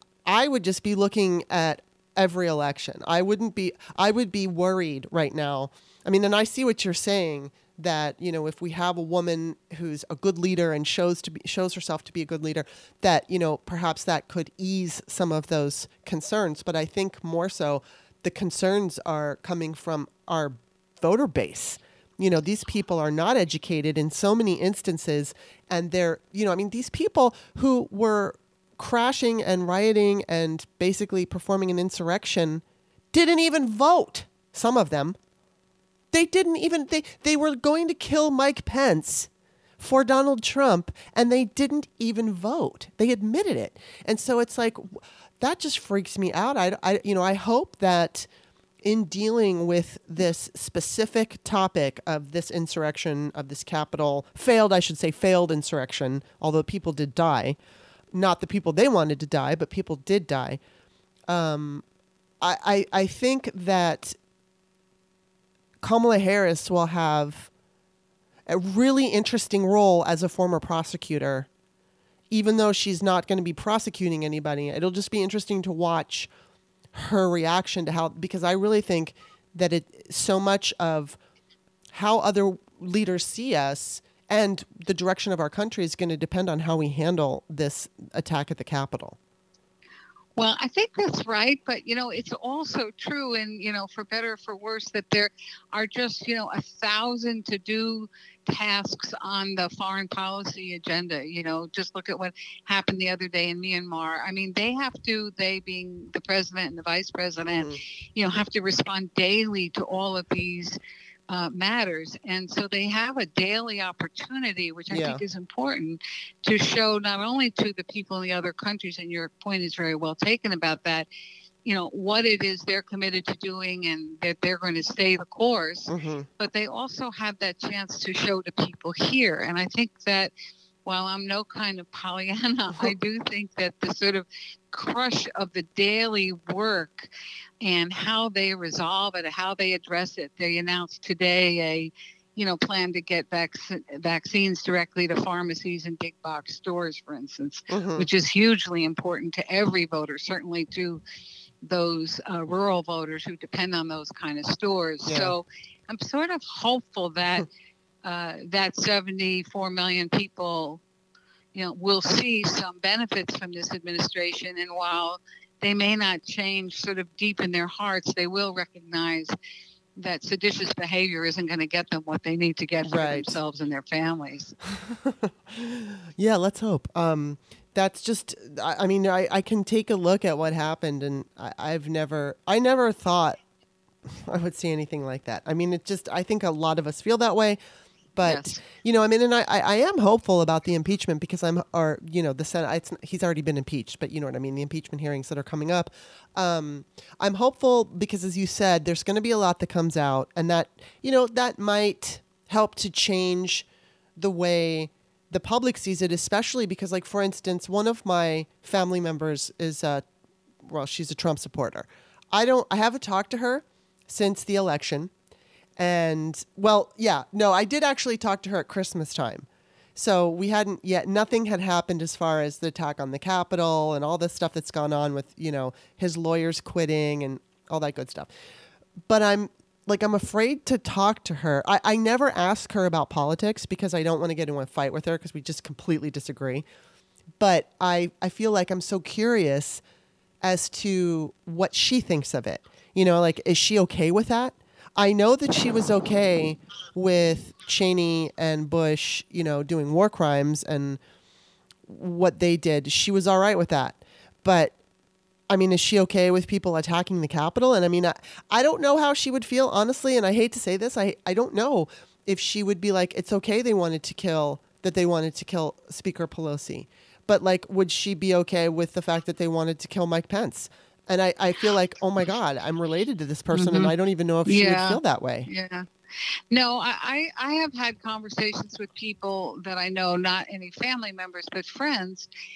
I would just be looking at every election. I wouldn't be. I would be worried right now. I mean, and I see what you're saying that you know if we have a woman who's a good leader and shows to be shows herself to be a good leader that you know perhaps that could ease some of those concerns. But i think more so the concerns are coming from our voter base. You know these people are not educated in so many instances and they're you know i mean these people who were crashing and rioting and basically performing an insurrection didn't even vote some of them they didn't even they they were going to kill Mike Pence for Donald Trump and they didn't even vote. They admitted it. And so it's like that just freaks me out. I, I you know, I hope that in dealing with this specific topic of this insurrection of this Capitol failed I should say failed insurrection, although people did die. Not the people they wanted to die, but people did die. Um, I, I, I think that Kamala Harris will have a really interesting role as a former prosecutor, even though she's not going to be prosecuting anybody. It'll just be interesting to watch her reaction to how, because I really think that it so much of how other leaders see us and the direction of our country is going to depend on how we handle this attack at the Capitol. Well, I think that's right, but you know, it's also true, and you know, for better or for worse, that there are just you know a thousand to do tasks on the foreign policy agenda. You know, just look at what happened the other day in Myanmar. I mean, they have to, they being the president and the vice president, mm-hmm. you know, have to respond daily to all of these uh, matters. And so they have a daily opportunity, which I yeah. think is important, to show not only to the people in the other countries, and your point is very well taken about that, you know, what it is they're committed to doing and that they're going to stay the course, mm-hmm. but they also have that chance to show to people here. And I think that while I'm no kind of Pollyanna, I do think that the sort of crush of the daily work and how they resolve it, how they address it. They announced today a you know, plan to get vac- vaccines directly to pharmacies and big box stores, for instance, mm-hmm. which is hugely important to every voter, certainly to those uh, rural voters who depend on those kind of stores. Yeah. So I'm sort of hopeful that uh, that 74 million people, you know, will see some benefits from this administration. And while they may not change sort of deep in their hearts, they will recognize that seditious behavior isn't going to get them what they need to get for right. themselves and their families. yeah, let's hope. Um, that's just, I, I mean, I, I, can take a look at what happened, and I, I've never, I never thought I would see anything like that. I mean, it just, I think a lot of us feel that way. But yes. you know, I mean, and I, I am hopeful about the impeachment because I'm, or you know, the Senate. he's already been impeached, but you know what I mean. The impeachment hearings that are coming up. Um, I'm hopeful because, as you said, there's going to be a lot that comes out, and that you know that might help to change the way the public sees it, especially because, like, for instance, one of my family members is, uh, well, she's a Trump supporter. I don't, I haven't talked to her since the election. And well, yeah, no, I did actually talk to her at Christmas time. So we hadn't yet, nothing had happened as far as the attack on the Capitol and all this stuff that's gone on with, you know, his lawyers quitting and all that good stuff. But I'm like, I'm afraid to talk to her. I, I never ask her about politics because I don't want to get into a fight with her because we just completely disagree. But I, I feel like I'm so curious as to what she thinks of it. You know, like, is she okay with that? I know that she was okay with Cheney and Bush, you know, doing war crimes and what they did. She was all right with that. But I mean, is she okay with people attacking the Capitol? And I mean, I, I don't know how she would feel, honestly. And I hate to say this, I, I don't know if she would be like, it's okay they wanted to kill, that they wanted to kill Speaker Pelosi. But like, would she be okay with the fact that they wanted to kill Mike Pence? And I, I feel like oh my god i'm related to this person mm-hmm. and i don't even know if she yeah. would feel that way yeah no I, I have had conversations with people that i know not any family members but friends